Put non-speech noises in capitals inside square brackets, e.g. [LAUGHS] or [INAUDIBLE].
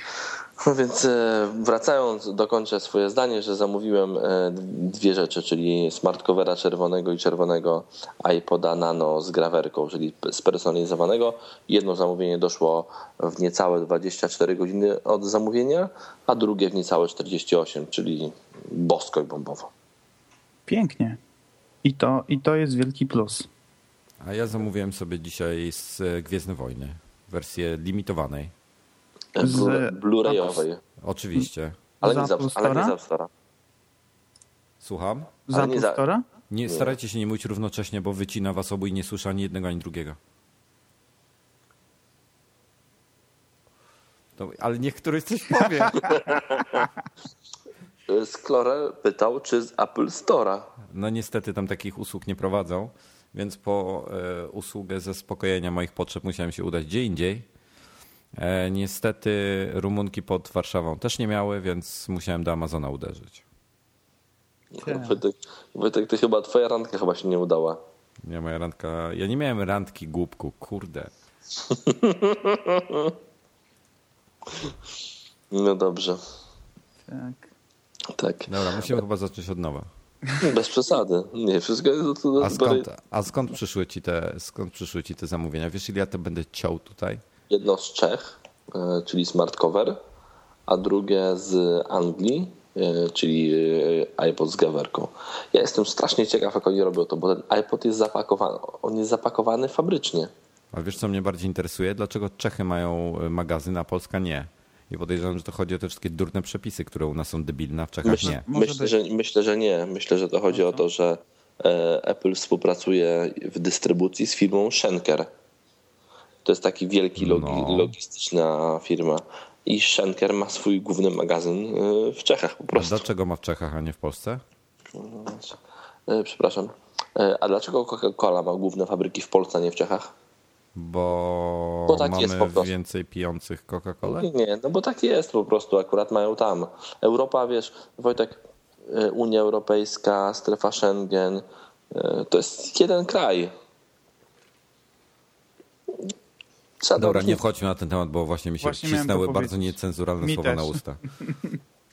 No więc e, wracając, dokończę swoje zdanie, że zamówiłem e, dwie rzeczy, czyli smart covera czerwonego i czerwonego iPoda Nano z grawerką, czyli spersonalizowanego. Jedno zamówienie doszło w niecałe 24 godziny od zamówienia, a drugie w niecałe 48, czyli bosko i bombowo. Pięknie. I to, I to jest wielki plus. A ja zamówiłem sobie dzisiaj z e, Gwiezdne Wojny, wersję limitowanej. E, Z- Blu- Blu-rayowej, Oczywiście. ale nie Za za, ale nie Apple za Store. Słucham? Za Ale nie za- półtora? Nie, starajcie się nie mówić równocześnie, bo wycina was obu i nie słyszę ani jednego, ani drugiego. To, ale niech któryś coś powie. E, Sklorel pytał, czy z Apple Store'a. No niestety tam takich usług nie prowadzą, więc po e, usługę zaspokojenia moich potrzeb musiałem się udać gdzie indziej. E, niestety Rumunki pod Warszawą też nie miały, więc musiałem do Amazona uderzyć. Tak. Wojtek, Wojtek, ty chyba twoja randka chyba się nie udała. Nie, moja randka. Ja nie miałem randki głupku, kurde. No dobrze, Tak. tak. No Tak. No. Dobra, musimy chyba zacząć od nowa. Tak. Bez przesady. Nie, wszystko jest do, do, A do skąd, a skąd, przyszły, ci te, skąd przyszły ci te zamówienia? Wiesz, ile ja to będę ciął tutaj? Jedno z Czech, e, czyli Smart Cover, a drugie z Anglii, e, czyli e, iPod z gawerką. Ja jestem strasznie ciekaw, jak oni robią to, bo ten iPod jest zapakowany, on jest zapakowany fabrycznie. A wiesz, co mnie bardziej interesuje? Dlaczego Czechy mają magazyn, a Polska nie? I podejrzewam, że to chodzi o te wszystkie durne przepisy, które u nas są debilne, a w Czechach Myśl, nie. Może myślę, być. że, myślę, że nie. Myślę, że to chodzi o to, że e, Apple współpracuje w dystrybucji z firmą Schenker. To jest taki wielki logi, No. logistyczna firma. I Schenker ma swój główny magazyn e, w Czechach po A prostu. dlaczego ma w Czechach, a nie w Polsce? E, Przepraszam. E, A dlaczego Coca-Cola ma główne fabryki w Polsce, a nie w Czechach? Bo, Bo tak mamy jest po prostu. więcej pijących Coca-Colę? Nie, no bo tak jest po prostu, akurat mają tam. Europa, wiesz, Wojtek, y, Unia Europejska, strefa Schengen, y, to jest jeden kraj. Trzeba Dobra, dobrze- nie wchodźmy na ten temat, bo właśnie mi się Właśnie miałem wcisnęły to bardzo powiedzieć. niecenzuralne Mi słowa też. na [LAUGHS] usta.